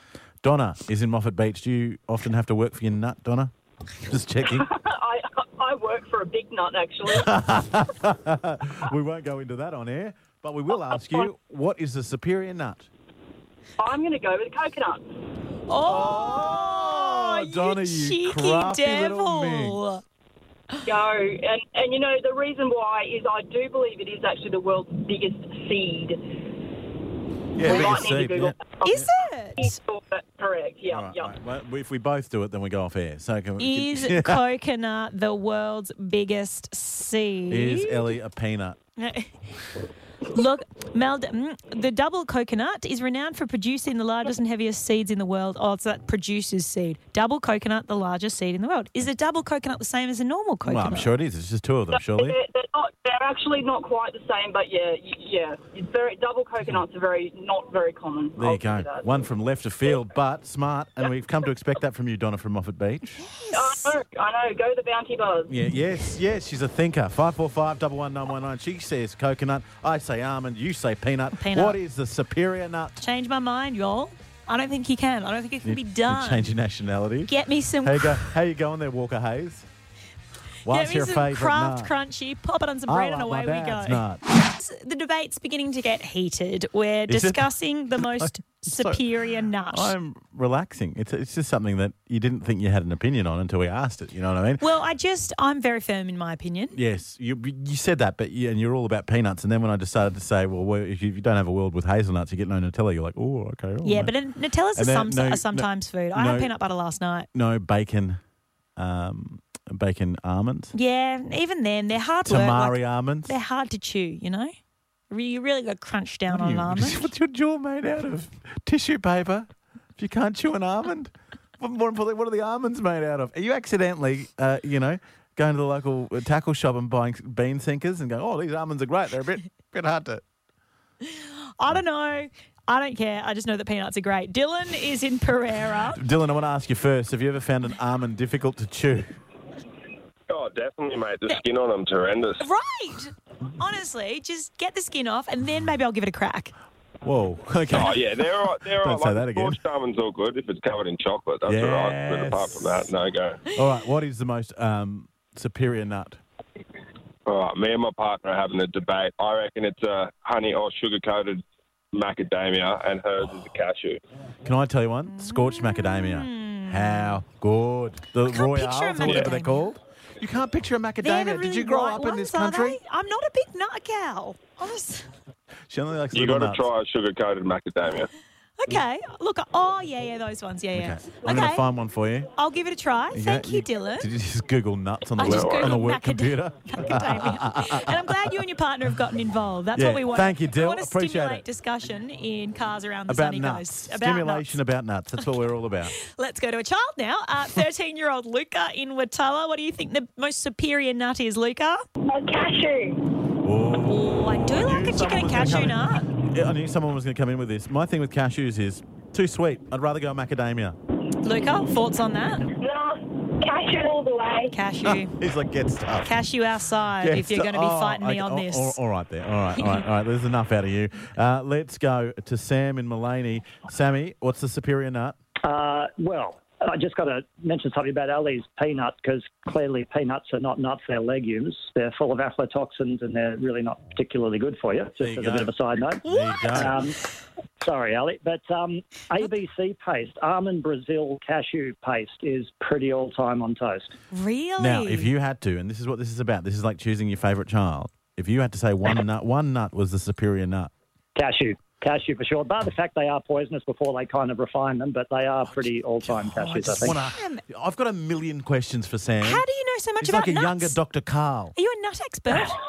Donna is in Moffat Beach. Do you often have to work for your nut, Donna? Just checking. I, I work for a big nut, actually. we won't go into that on air, but we will ask you what is the superior nut? I'm going to go with coconut. oh, Oh, you Donna, you cheeky crafty little devil. Go. And, and you know, the reason why is I do believe it is actually the world's biggest seed. Yeah, we big might as need to seed, Google yeah. that. Is it? Correct. Yeah, All right, yeah. all right. Well, if we both do it, then we go off air. So can we, Is coconut the world's biggest is seed? Ellie a peanut? Look, Mel, mm, the double coconut is renowned for producing the largest and heaviest seeds in the world. Oh, it's that produces seed. Double coconut, the largest seed in the world. Is a double coconut the same as a normal coconut? Well, I'm sure it is. It's just two of them, surely. They're, they're, not, they're actually not quite the same, but yeah, y- yeah. It's very, double coconuts are very not very common. There I'll you go. say that. One from left of field, but smart. And we've come to expect that from you, Donna from Moffat Beach. I know, I know. Go to the Bounty Bars. Yeah, yes, yes. She's a thinker. 545 11919. She says coconut. I say almond. You say peanut. Peanut. What is the superior nut? Change my mind, y'all. I don't think you can. I don't think it can be You- you done. Change your nationality. Get me some. How you go? How you going there, Walker Hayes? Get What's me your some favourite Kraft nut? crunchy, pop it on some I bread, like and my away we go. dad's nut. The debate's beginning to get heated. We're Is it? discussing the most superior nut. I'm relaxing. It's, it's just something that you didn't think you had an opinion on until we asked it. You know what I mean? well, I just I'm very firm in my opinion. Yes, you you said that, but you, and you're all about peanuts. And then when I decided to say, well, well, if you, if you don't have a world with hazelnuts, you get no Nutella. You're like, oh, okay. all Yeah, right." but in- Nutella's a And some, then- no, a sometimes food. I no. had peanut butter last night. no bacon, um, bacon almonds, Yeah, even then they're hard work. tamari like, almonds. they're hard to chew. You know, Re- you really got crunch down on What are an you- almond. What's your jaw made out of? Tissue paper. If you can't chew an almond, But more importantly, what are the almonds made out of? Are you accidentally, uh, you know, going to the local uh, tackle shop and buying s- bean sinkers and going, oh, these almonds are great. They're a bit, bit hard to. I don't know. I don't care. I just know that peanuts are great. Dylan is in Pereira. Dylan, I want to ask you first. Have you ever found an almond difficult to chew? Oh, definitely, mate. The skin on them's horrendous. Right. Honestly, just get the skin off and then maybe I'll give it a crack. Whoa. Okay. Oh, yeah, they're all right. They're Don't all right. say that again. Scorched almonds all good if it's covered in chocolate. That's all right. But apart from Yes. that, no go. All right. What is the most um, superior nut? All right, me and my partner are having a debate. I reckon it's a honey or sugar coated macadamia, and hers is a cashew. Can I tell you one? Scorched macadamia. How good. The Mm. can't picture a Royales or whatever they're macadamia. called. You can't picture a They're macadamia. the Did really you grow right up in ones, this are country? they? I'm not a big nut gal. Honest. She only likes you little got to nuts. try a sugar coated macadamia. Okay. Look. Oh yeah, yeah. Those ones. Yeah, yeah. Okay. Okay. I'm going to find one for you. I'll give it a try. Okay. Thank you, Dylan. Did you just Google nuts on the, I just work, on the Googled work macadam- computer? Macadamia. and I'm glad you and your partner have gotten involved. That's Yeah, what we want. thank you, We Dyl. want to Appreciate stimulate it. discussion in cars around the About sunny nuts. coast. About Stimulation nuts. about nuts. That's what we're all about. Let's go to a child now. Uh, 13-year-old Luca in Watala. What do you think the most superior nut is, Luca? Oh. Oh, I do like a chicken and someone was cashew gonna come nut. Yeah, I knew someone was going to come in with this. My thing with cashews is too sweet. I'd rather go macadamia. Luca, thoughts on that? No, cashew all the way. Cashew. He's like, get stuff. Cashew outside Yes. if you're going to be Oh, fighting me okay. on All- this. all- all right, there. All right, all right, all right. There's enough out of you. Uh, let's go to Sam in Mullaney. Sammy, what's the superior nut? Uh, well, I just got to mention something about Ali's peanut because clearly peanuts are not nuts; they're legumes. They're full of aflatoxins and they're really not particularly good for you. Just There you as go. a bit of a side note. There you go. Um, sorry, Ali, but um, ABC paste, almond Brazil cashew paste is pretty all time on toast. Really? Now, if you had to, and this is what this is about, this is like choosing your favourite child. If you had to say one nut, one nut was the superior nut. Cashew, cashew for sure. Bar the fact they are poisonous before they kind of refine them, but they are pretty all time cashews. I think. Sam. I've got a million questions for Sam. How do you know so much He's about like a nuts? younger Dr. Carl. Are you a nut expert?